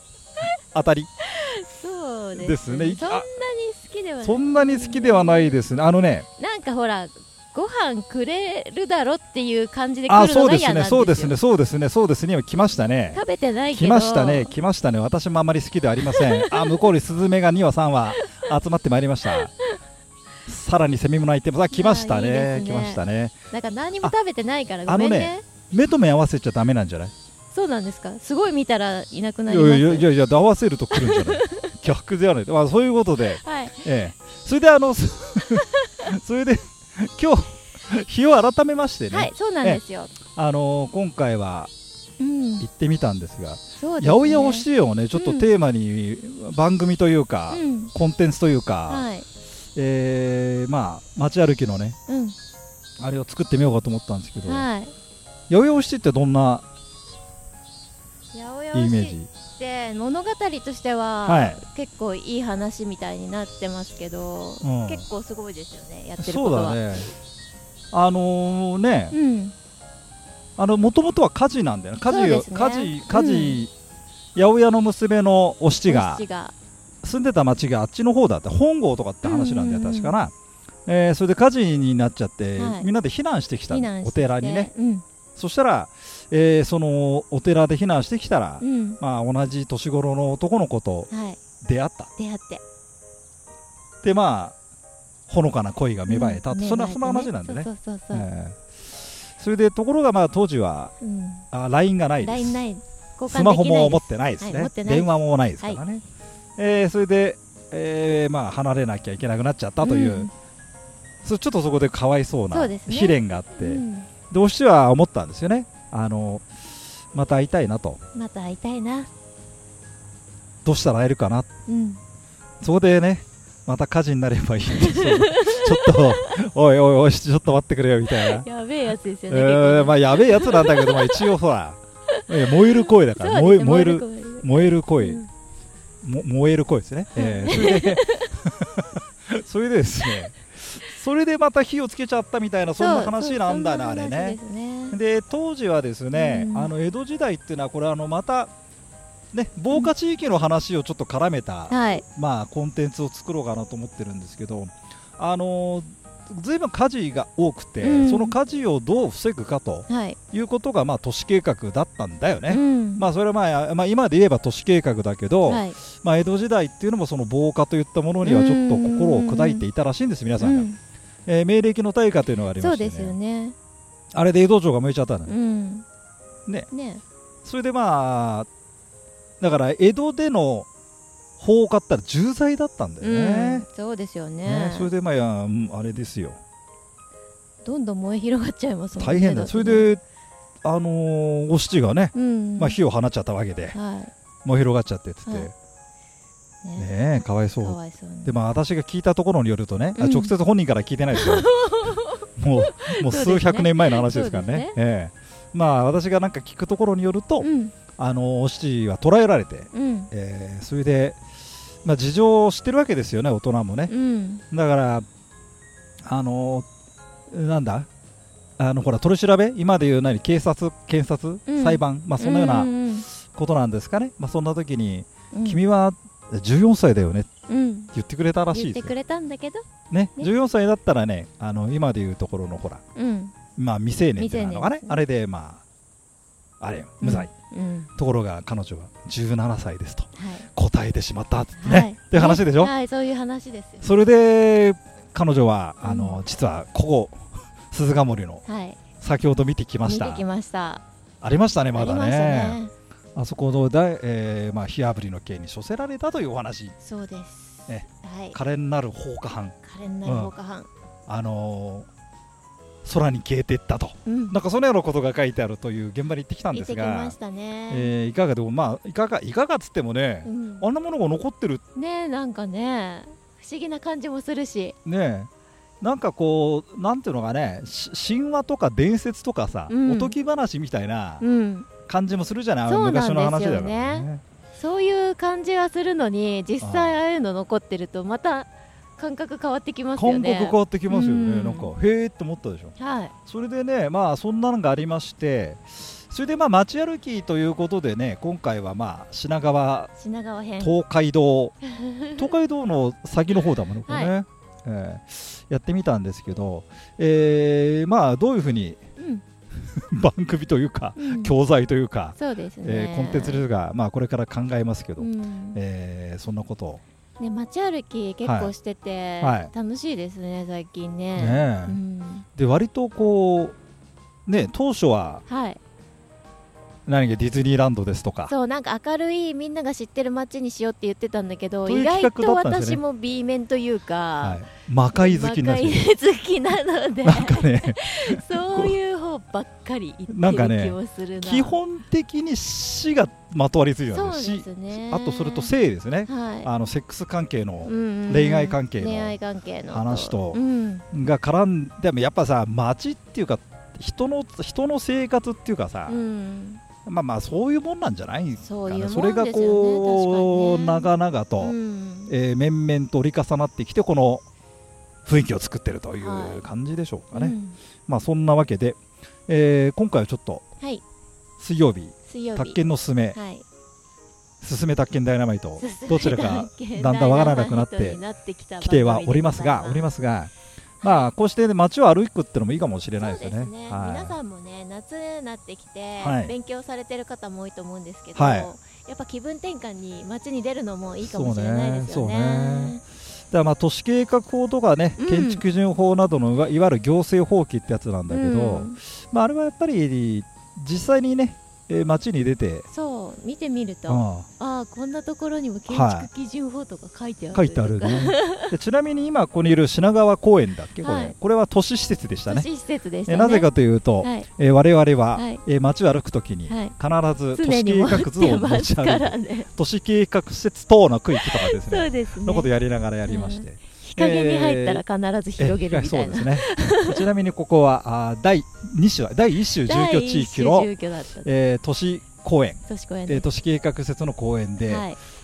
当たりそうですですねいそんなに好きではないそんなに好きではないですね。あのねなんかほらご飯くれるだろっていう感じであ来るそのうがで嫌なすんですよね、そうですね、そうですね、そうですね、今来ましたね。食べてないけど来ましたね、来ましたね、私もあまり好きではありませ ん。あ、向こうにスズメが2羽、3羽集まってまいりました。さらにセミも鳴いてます、あ来ましたいやねいいです来ねましたね。なんか何も食べてないからあごめんね目と目合わせちゃダメなんじゃないそうなんですかすごい見たらいなくないりますやいやいやいや、合わせると来るんじゃ ない逆ではない。まあ、そういうことで、はいええ、それで、あの、 すそれで、今日、日を改めましてね、はいそうなんですよ、あの今回はうん行ってみたんですが、そうですね八百屋おしえをねちょっとうんテーマに番組というか、うんコンテンツというか、はいえーまあ街歩きのねうんあれを作ってみようかと思ったんですけど、はい八百屋おしえってどんな八百屋イおメしージって物語としては、はい結構いい話みたいになってますけど、うん結構すごいですよねやってるこそうとはだねあのね、うんあの元々は火事なんだよね火事そうを、ですね火事火事、八百屋の娘のお七が父が住んでた町があっちの方だって本郷とかって話なんだよ、うんうんうん確かな、えーそれで火事になっちゃって、はいみんなで避難してきた避難してきてお寺にねうんそしたら、えーそのお寺で避難してきたら、うんまあ、同じ年頃の男の子とはい出会った出会ってでまあほのかな恋が芽生えた、うんそんな芽そん生なえて話なんでねそうそうそうそう、えーそれでところがまあ当時はうんあ LINE がないです LINE ない交換できないスマホも持ってないですね、はい持ってない電話もないですからね、えーそれで、えーまあ、離れなきゃいけなくなっちゃったという、うんそちょっとそこでかわいそうそなうですね悲恋があって、うんでおしは思ったんですよねあのまた会いたいなとまた会いたいなどうしたら会えるかなうんそこでねまた火事になればいいってそうちょっとおいおいおいちょっと待ってくれよみた いな、やべえやつですえよね結構ーまあ、やべえやつなんだけど、まあ、一応ほらえー燃える声だから、そうです燃えね燃える燃える燃える声、うんも燃える声ですね、えーそれでそれで ですねそれでまた火をつけちゃったみたいなそんな話なんだねあれそうねそんな話ですねで当時はですね、うんあの江戸時代っていうのはこれあのまたね防火地域の話をちょっと絡めた、はいまあコンテンツを作ろうかなと思ってるんですけどあのずいぶん火事が多くて、うんその火事をどう防ぐかとはいいうことがまあ都市計画だったんだよね、うんまあそれはまあ、まあ、今で言えば都市計画だけど、はいまあ、江戸時代っていうのもその防火といったものにはちょっと心を砕いていたらしいんです皆さんが、うんえー明暦の大火というのがありそまうして、でねすよねあれで江戸城が燃えちゃったのうね、んねねそれでまあだから江戸での放火ったら重罪だったんだようんね,、そうですよねねそれでまあいやうんあれですよどんどん燃え広がっちゃいますもんね大変だってそれであのーお七がね、うんまあ、火を放っちゃったわけでは燃え広がっちゃってっつって、はいいねねえかわいそうかわいそうにでまあ私が聞いたところによるとね、あうん直接本人から聞いてないですよ もうもう数百年前の話ですからねそうですええまあ私がなんか聞くところによると、うんあのお七は捕らえられて、うんええそれで、まあ、事情を知ってるわけですよね大人もねうんだからあのなんだあのほら取り調べ今でいう何警察検察、うん裁判まあそんなよううなんうんことなんですかね、まあそんな時に、うん君は14歳だよねってうん言ってくれたらし言っいてですよくれたんだけどね、ね14歳だったらねあの今でいうところのほら、うんまあ、未成年っていうのがね未成年ですねあれでまああれ無罪、うんところが彼女は17歳ですとはい答えてしまったっつってね、はいって話でしょ、はいそういう話ですよそれで彼女はあの、うん実はここ 鈴ヶ森のはい先ほど見てきまし見てたきましたありましたねまだありねまあしたねそこのだい、えーまあ、火あぶりの刑に処せられたというお話そうですねはい可憐なる放火犯、可憐なる放火犯あのー空に消えていったとうんなんかそのようなことが書いてあるという現場に行ってきたん行でっすてきがましたねえーいかがでもまあいかがいかがっつってもねう、んあんなものが残ってるねえなんかね不思議な感じもするしねなんかこうなんていうのがねし神話とか伝説とかさ、うんおとぎ話みたいなうん感じもするじゃない、あのそうなんです昔よのね話だよねそういう感じはするのに実際ああいうの残ってるとまた感覚変わってきますよ韓国ね変わってきますよね、うんなんかへえって思ったでしょはいそれでねまあそんなのがありましてそれでまあ街歩きということでね今回はまあ品川品川編東 海道東海道の先の方だもんねこれね、えーやってみたんですけど、えーまあどういうふうにうん 番組というかうん教材というか、そうですえねーコンテンツですが、まあ、これから考えますけど、うんえーそんなことを、ね街歩き結構しててはい楽しいですね最近ねねえうんで割とこうね当初ははい何がディズニーランドですとかそうなんか明るいみんなが知ってる街にしようって言ってたんだけどという意外企と画だったんです私よねも B 面というはかい、魔界好きにな魔っ界て好きなので なんか ねそういう方ばっかり言なんかってねる気もするな基本的に死がまとわりついてるんそうですねあとそれと性ですね、はあのセックス関係い、のうんうん恋愛関係の恋愛関係の話とうんが絡んでもやっぱさ街っていうか人の人の生活っていうかさ、うんまあまあそういうもんなんじゃないかそういうもんなですそよねれがこ確かにう、ね長々と、うんえー面々と折り重なってきてこの雰囲気を作ってるといはうい感じでしょうかね、うんまあそんなわけで、えー今回はちょっとはい水曜日水曜日宅建のすすめはいすすめ宅建ダイナマイトどちらか進めただんだんわからなくなってダイナマイトになってきた来てはおりますが番おり組でますがまあこうして、ね、街を歩くってのもいいかもしれないですよねそうですね、皆はさんもね夏になってきて、はい勉強されてる方も多いと思うんですけど、はいやっぱ気分転換に街に出るのもいいかもしれないですよね。い、でまあ都市計画法とかね、うん建築基準法などのいわいわゆる行政法規ってやつなんだけど、うんまあ、あれはやっぱり実際にね、えー街に出てそうも見てみると、あああこんなところにも建は築基準法とか書いてあある書いてあるね でちなみに今ここにいる品川公園だっけこれ、はいこれは都市施設でした都ね市施設でしたえねなぜかというと、はいえー我々は、はいえー街を歩くときに必はいず都常市に計持っ画図てを持まちすか歩いてらね都市計画施設等の区域とかですそうね ですのことねやりながらやりまして、日陰に入ったら必ずえ広げるみたいな、そうです ねちなみにここはあー第2種第1種住居地域の第、一種住居だったえー都市公園、都市公園えーで都市計画施設の公園で、はい、